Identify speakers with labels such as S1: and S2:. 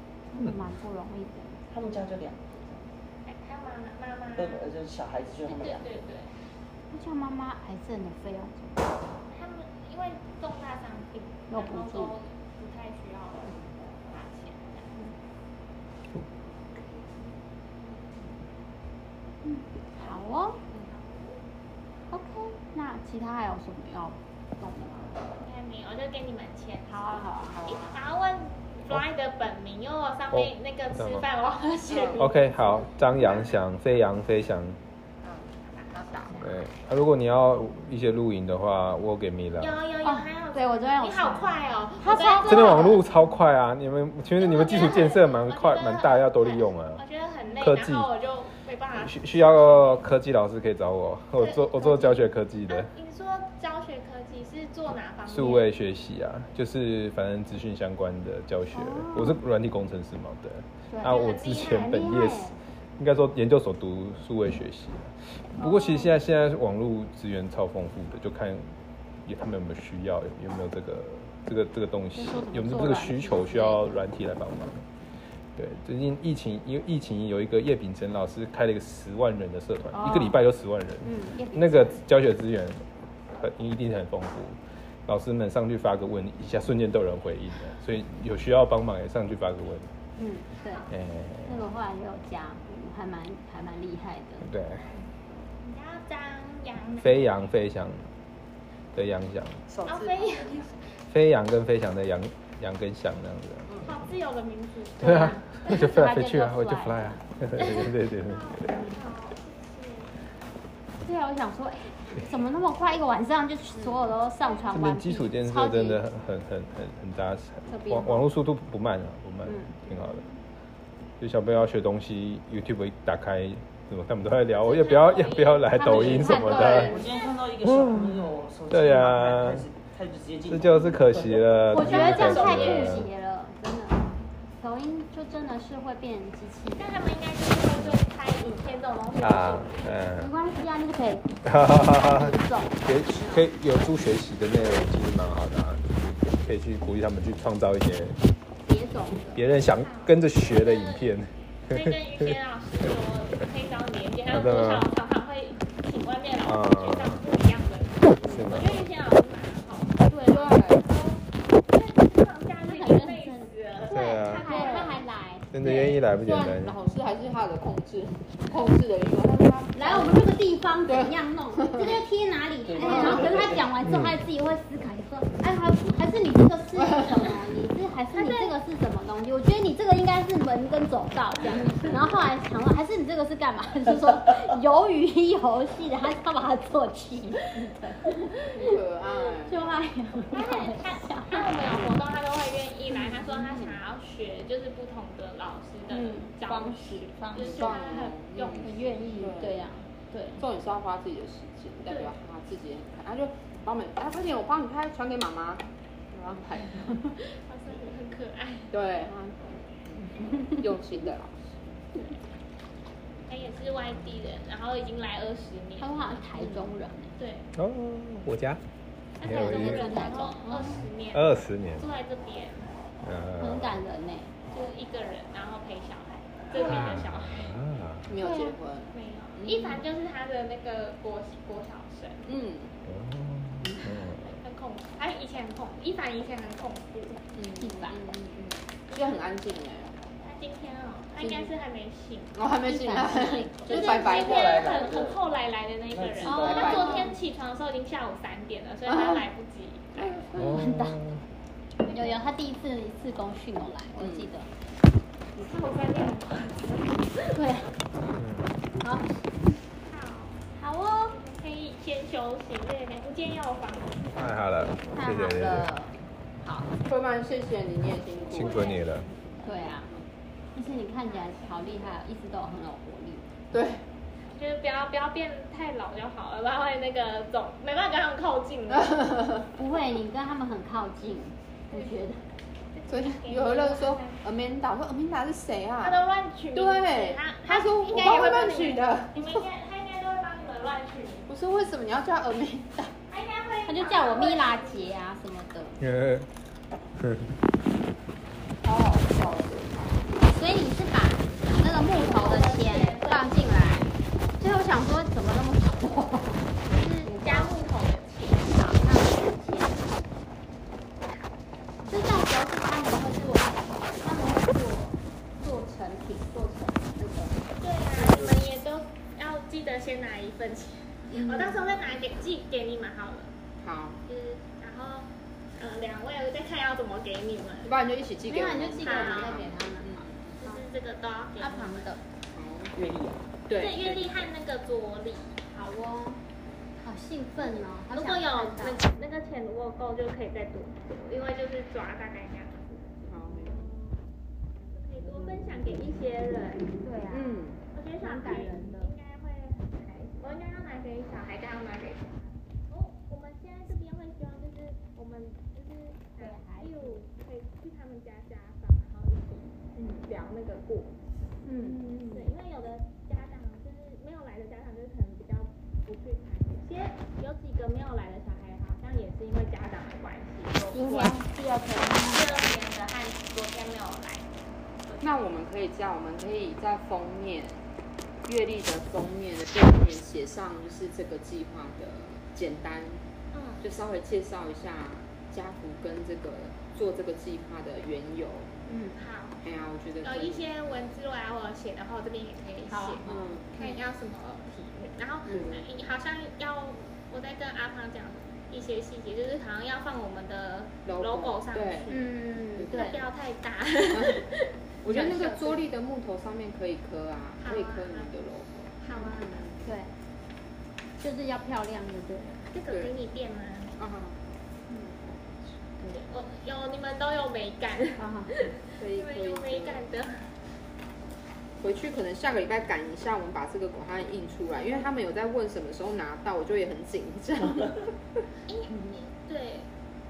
S1: 嗯，蛮不容易的。
S2: 他们家就两个，
S3: 还有妈妈妈妈，
S2: 对
S3: 对
S2: 不，就是小孩子就他
S3: 对
S2: 们俩。
S3: 对对，
S1: 那像妈妈癌症的费用怎么办？
S3: 他们因为重大伤病，然后都不太需要花钱。
S1: 好哦，OK。那其他还有什么要弄的吗？
S3: 应该没有，就给你们钱。
S1: 好啊，好啊，好
S3: 诶
S1: 啊。
S3: 然后问 Fly 的本名，因为我上面那个吃饭我要写。
S4: OK，好，张扬翔，飞扬飞翔。对，啊、如果你要一些录影的话，我给米拉
S3: 有。啊有有，还有。
S1: 对我昨天有
S3: 你好快哦！
S1: 他超
S3: 我
S4: 这边网络超快啊！你们其实你们基础建设蛮快
S3: 我觉得
S4: 蛮大，要多利用啊。
S3: 我觉得很累，
S4: 科技
S3: 然后我就没办法。
S4: 需需要科技老师可以找我，我做我做教学科技的
S3: 啊你说教学科技是做哪方面？
S4: 数位学习啊，就是反正资讯相关的教学。
S1: 哦
S4: 我是软体工程师嘛，对。
S1: 对
S4: 啊，我之前本
S1: 很厉
S4: 业
S1: 害
S4: 是应该说研究所读数位学习，不过其实现在
S1: 哦
S4: 现在网络资源超丰富的，就看也他们有没有需要，有没有这个这个这个东西
S1: 就说，怎
S4: 有
S1: 么
S4: 没有
S1: 做
S4: 这个
S1: 软
S4: 需
S1: 体
S4: 求
S1: 之
S4: 需要
S1: 类的
S4: 软体来帮忙。对，最近疫情，因为疫情有一个叶秉辰老师开了一个十万人的社团，一个
S1: 哦
S4: 礼拜就十万人，
S1: 嗯，也
S4: 那个教学资源很一定很丰富，老师们上去发个问，一下瞬间都有人回应的，所以有需要帮忙也上去发个问。
S1: 嗯，对，
S4: 哎、
S1: 那个后来也有加入，还蛮还蛮厉害的。
S4: 对，
S3: 你要张扬吗
S4: 飞扬飞翔的扬翔，
S2: 手
S3: 哦，
S2: 字
S3: 飞扬，
S4: 飞扬跟飞翔的扬扬跟翔那样子。
S3: 好自由的名字。
S4: 对啊，我就飞来
S1: 它就
S4: 飞去啊，
S1: 做
S4: 我就
S1: fly
S4: fly 啊，对对对对，
S1: 对啊，我想说，哎、怎么那么快？一个晚上就所有都上传
S4: 这
S1: 完
S4: 边
S1: 毕，
S4: 基础建
S1: 超
S4: 设
S1: 级
S4: 真的很很很很很扎实
S1: 特，别
S4: 网
S1: 好
S4: 网络速度不慢啊，不慢
S1: 嗯，
S4: 挺好的。就小朋友要学东西，YouTube 一打开，怎么他们都在聊，我要不要要不要来
S1: 他们
S4: 抖
S1: 也
S4: 音
S1: 看
S4: 什么
S1: 抖
S4: 的
S1: 音，
S2: 我今天看到一个小朋友手机，
S4: 对呀
S2: 开始他就直接进，
S4: 这就是可惜。了。
S1: 我觉得这
S4: 可
S1: 样
S4: 惜了
S1: 太御邪了，真的。抖音就真的是会变成机器
S3: 但他
S1: 人，
S3: 们应该就是会对拍影片这种东西
S4: 啊，
S1: 没
S4: 嗯，
S1: 关系啊，那个可以
S4: 哈哈哈哈。
S1: 走。
S4: 可以可以有助学习的内容，其实蛮好的、啊，可以去鼓励他们去创造一些
S1: 别走的，
S4: 别人想跟着学的影片。
S3: 所以跟于谦老师说，可以找你连接，他们多少常常会请外面老师去上不一样的。
S4: 是
S3: 我
S4: 吗？
S3: 觉得于谦老师蛮好的，
S1: 对对
S3: 他放假就已经累死了。
S4: 对
S1: 他
S4: 啊，
S1: 还他还来，
S4: 真的愿意来不
S5: 虽
S4: 简
S5: 然
S4: 单。
S5: 老师还是他的控制控制的一个，但是他
S1: 来我们这个地方怎样弄，这个贴哪里？哎，然后跟他讲完之后，他自己会思考，说，哎，还还是你这个是什么？你这还是你这个是什么东东西。我觉得你这个应该是门跟走道这样。然后后来想说，还是你这个是干嘛？ 就是说鱿鱼游戏的，他他把它做起，
S5: 可爱。
S1: 就还
S3: 他很他他我们有活动，他都会愿意来。他说他想要学就是不同的老师的教
S1: 方式
S3: 学，
S1: 嗯方
S3: 就
S1: 式
S3: 是他很用
S1: 很
S3: 心。
S1: 愿意，对呀、对。
S5: 重点是要花自己的时间，代表他自己也很开，他就帮我们，哎，快点，我帮你拍，传给妈妈，妈妈拍。
S3: 他说很可爱，
S5: 对，他用心的老师。
S3: 他也是外地人，然后已经来二十年
S1: 他说
S3: 了。
S1: 好像台中人，
S3: 对，
S4: 哦，我家
S3: 他台中
S4: 没有
S3: 人，然后二十年
S4: 二十年，
S3: 住在这边，
S1: 很
S4: 呃，
S1: 感人呢、
S3: 就一个人，然后陪小孩，这边的小孩
S4: 啊，
S5: 没有结婚，
S3: 没有。一凡就是他的那个国国小生，
S5: 嗯
S4: 哦
S3: 很恐怖。他以前很恐，一凡以前很恐怖。
S5: 嗯，
S1: 一百
S5: 嗯嗯嗯，就很安静哎，
S3: 他今天哦，他应该是还没醒。
S5: 我还没醒来，
S3: 就
S5: 就是白白
S3: 今
S5: 的，
S3: 天很很后来来的那个人，
S1: 哦
S3: 他昨天起床的时候已经下午三点了，所以他来不及。
S4: 哦，
S1: 有有，他第一次一次公训我来，我记得。
S3: 下午三点很快。
S1: 对，好，好哦，
S3: 可以先休息，对对对，不建议药房。
S4: 太好了，
S1: 太
S4: 谢
S1: 好
S4: 谢谢谢，
S1: 了。好，
S5: 慧曼，谢谢你，你也辛苦，
S4: 辛苦你了，
S1: 对啊，但是你看起来好厉害，一直都很有活力。
S5: 对，
S3: 就是不要不要变太老就好了，不然会那个走，没办法跟他们靠近 了。
S1: 不会，你跟他们很靠近，我觉得。
S5: 所以有人说 Amanda，说 Amanda 是谁
S3: 他
S5: 啊？
S3: 都乱取名字，
S5: 对
S3: 他，
S5: 他说
S3: 应
S5: 我
S3: 该
S5: 帮
S3: 也会
S5: 慧
S3: 帮
S5: 曼
S3: 你
S5: 取
S3: 们，
S5: 的，
S3: 你们应该他应该都会帮你们乱取名字，
S5: 我说为什么你要叫 Amanda？
S3: 他应该会。
S1: 他就叫我蜜拉姐啊什么的，
S4: 呃，哼
S5: 好好笑的，
S1: 所以你是把那个木头的钱放进来，所以我想说怎么那么多？
S3: 就是加木头的钱。
S1: 好，那我先切。所以到时候是他们会做，他们会做做成品，做成那个。
S3: 对啊，你们也都要记得先拿一份钱，我到时候再拿给寄给你们好了。
S5: 嗯好，
S3: 嗯，然后呃，两位我再看要怎么给你们，
S5: 要不然你就一起寄
S1: 没
S5: 给
S1: 有啊
S5: 我，
S1: 你就寄给我们再给他们。
S3: 就是这个都要给你
S1: 阿
S3: 们。
S5: 嗯
S1: 庞的，
S2: 阅历啊，
S3: 对，
S5: 对，
S3: 月历和那个桌历。好哦，
S1: 好兴奋哦！好
S3: 如
S1: 想
S3: 果有那
S1: 看到
S3: 个那个钱如果够就可以再多做，因为就是抓大概这样，
S5: 好，
S3: 可以多分享给一些人。
S1: 对啊，
S5: 嗯，
S3: 我觉得小孩应该会很开心，我应该要买给小孩，刚要买给小孩。哦，我们现在这边会希望就是我们就是给孩子可以去他们家家访，然后一起嗯聊那个过。
S1: 嗯，
S3: 对，因为有的家长就是没有来的家长就是可能比较不去参与，有些有几个没有来的小孩好像也是因为家长的关系，就
S1: 今
S3: 过来
S1: 天第二天。
S3: 第二天的和昨天没有来的。
S5: 那我们可以这样，我们可以在封面阅历的封面的背面写上，就是这个计划的简单，
S3: 嗯，
S5: 就稍微介绍一下家福跟这个做这个计划的缘由。
S1: 嗯
S3: 好。
S5: 哎呀，我觉得可
S3: 有
S5: 以
S3: 一些文字如果要我写的话，我这边也可以写，
S1: 好啊
S5: 嗯，
S3: 看要什么题目。然后、
S5: 嗯
S3: 好像要我在跟阿胖讲一些细节，就是好像要放我们的
S5: Logo，
S3: logo 上
S5: 对
S3: 去，
S1: 嗯，
S3: 那
S1: 对
S3: 不。要太大。
S5: 我觉得那个桌立的木头上面可以刻啊，
S3: 好啊
S5: 可以刻你的 logo。
S3: 好啊，
S1: 对，就是要漂亮，对不对？
S3: 这个给你变吗？
S5: 啊，
S3: 我有，你们都有美感，
S1: 啊，
S5: 可
S3: 你
S5: 以
S3: 们
S5: 可以
S3: 有美
S5: 可以
S3: 感的。
S5: 回去可能下个礼拜赶一下，我们把这个档案印出来，因为他们有在问什么时候拿到，我就也很紧张。
S3: 因对，